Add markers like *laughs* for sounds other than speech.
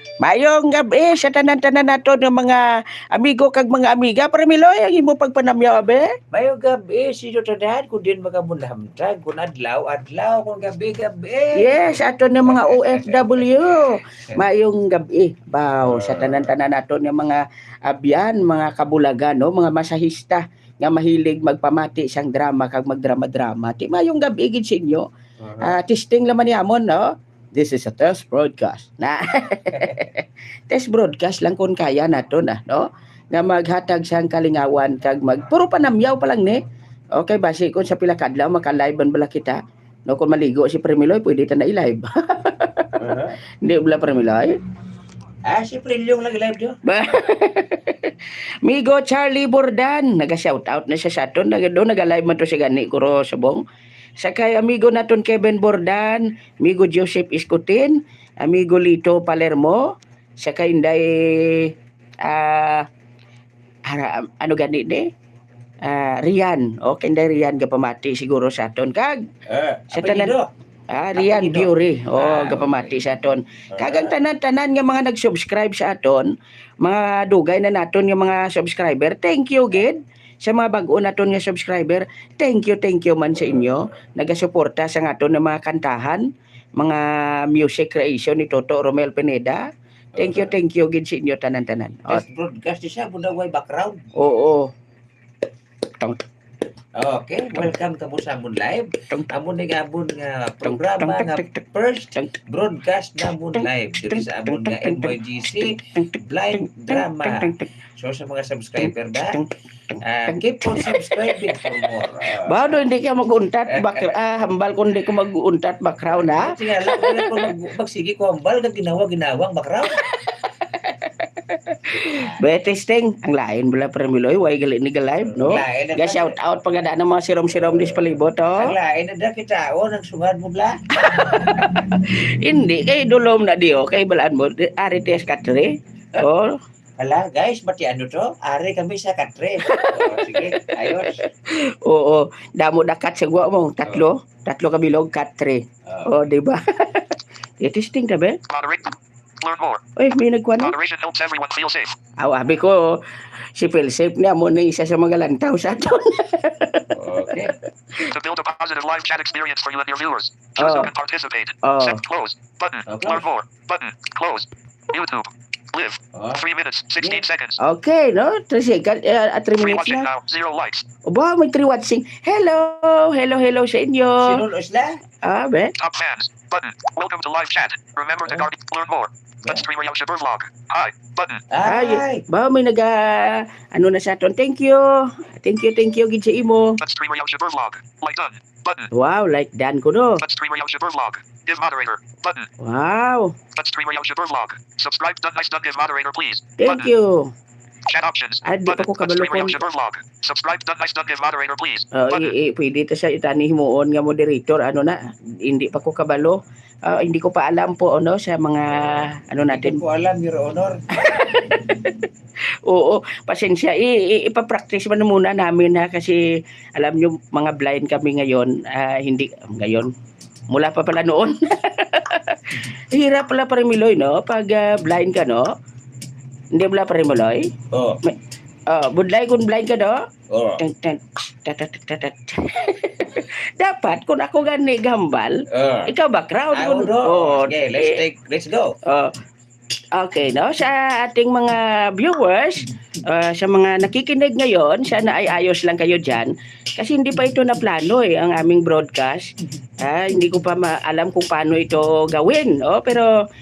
Mayong gabi sa tanan-tanan nato ng mga amigo kag mga amiga para miloy ang imo pagpanamyaw abe. Mayo gabi si Jotadan kung din magamunlamtag kung adlaw adlaw kung gabi gabi. Yes, ato ng mga OFW. Mayong gabi. Baw, sa tanan-tanan nato ng mga abyan, mga kabulagan, no? mga masahista nga mahilig magpamati siyang drama kag magdrama-drama. Ti mayong gabi gid sa inyo. Ah, testing laman ni amon, no? This is a test broadcast. Na. *laughs* test broadcast lang kung kaya nato na, no? Nga maghatag siyang kalingawan kag mag puro panamyaw pa lang ni. Okay, basi kung sa pila kadlaw maka-live bala kita. No, kung maligo si Premiloy, pwede ta na i-live. *laughs* Hindi bala Premiloy. Ah, si Prilyong lagi live dio. Ba- *laughs* Migo Charlie Bordan, naga-shoutout na siya sa aton. Doon naga-live man to si Gani Kuro Sabong. Sakay amigo naton Kevin Bordan, amigo Joseph Iscutin, amigo Lito Palermo, sakay inday ah ara- ano gani de? Ah, Rian. Okay, inday Rian gapamati siguro sa aton kag Ah, Sa sa tanan-. Ah, Rian Apelido? Beauty. Oh, Ah, gapamati sa aton. Kagang tanan-tanan nga mga nag-subscribe sa aton, mga dugay na naton nga mga subscriber. Thank you, gid. Sa mga bago naton nga subscriber, thank you, thank you man sa inyo. Nagasuporta sa aton nga mga kantahan, mga music creation ni Toto Romel Pineda. Thank you, thank you gid sa inyo tanan-tanan. Test broadcast siya muna way background. oo. Okay, welcome ka mo sa Amon Live. Tung- Amon nga Amon nga programa nga first broadcast na Amon Live dito sa Amon nga NYGC Blind Drama. So sa mga subscriber ba, ah, keep on subscribing for more. Ah, Ba, do hindi ka mag-untat ah, hambal kung hindi ko mag-untat background ha. Sige lang, wala ko mag- magsige ko ambal na ginawa-ginawang background. *laughs* Be testing ang lain bala premiloy way gali ni live no. Lain na Ga shout out pagada ng mga sirom-sirom dis palibot Ang oh. lain na da kita o nang sungad mo bla. *laughs* Hindi kay dulom na di okay balaan mo Di- ari tes katre. *laughs* Oh, Hala, guys, bati ano to? Ari kami sa katre. *laughs* Oh, sige, ayos. oo, damo dakat sa gwa mo tatlo, tatlo ka bilog katre. Oh. Oh, di ba? *laughs* Ta be? Moderate. Learn more. Oy, may nagkuan no? Moderation helps everyone feel safe. Aw, abi ko si Phil safe niya mo na isa sa mga lantaw sa aton. *laughs* Okay. To build a positive live chat experience for you and your viewers. Choose Oh. who can participate. Oh. Set close. Button. Okay. Learn more. Button. Close. YouTube. Live. Oh. 3 minutes. 16 seconds. Okay, no? 3 seconds, uh, 3 3 minutes watching na. now. 0 likes. Oba, may 3 watching. Hello, hello, hello sa inyo. Sinul usla? Ah, be? Top fans. Button. Welcome to live chat. Remember to guard. Learn more. Let's streamer Yausha vlog. Hi. Button. Ay. Ba, may naga, ano na sa aton. Thank you. Thank you, thank you, Gidja imo. Let's streamer Yausha vlog. Like done. Button. Wow, like dan ko no. Let's streamer Yausha vlog. Give moderator. Button. Wow, Let's streamer Yausha vlog. Subscribe. Done. Nice done. Give moderator please. thank Button. you. Chat options. Ah, di pa Button. ko Let's kabalo kung-. Subscribe. Done. Nice done. Give moderator please. Uh, Button. i, i, pwede ta siya itani himuon nga moderator ano na hindi pa ko kabalo Ah, hindi ko pa alam po ano sa mga ano Hindi natin ko alam, Your Honor. *laughs* Oo, pasensya. I, i, ipapractice man muna namin ha kasi alam nyo mga blind kami ngayon. ah, hindi, ngayon. Mula pa pala noon. *laughs* Hirap pala pa Miloy, no? Pag ah, blind ka, no? Hindi pala pa Miloy? Oh. Oh, budlay kung blind ka, no? Oh. Tatat, tatat. Dapat, kung ako gani gambal, Oh. ikaw background. Ah, uno. Oo, Okay, let's eh, take, let's go. Oh, okay, no? Sa ating mga viewers, uh, sa mga nakikinig ngayon, sana ay ayos lang kayo dyan. Kasi hindi pa ito na plano eh, ang aming broadcast. Ah, hindi ko pa alam kung paano ito gawin. Oh, pero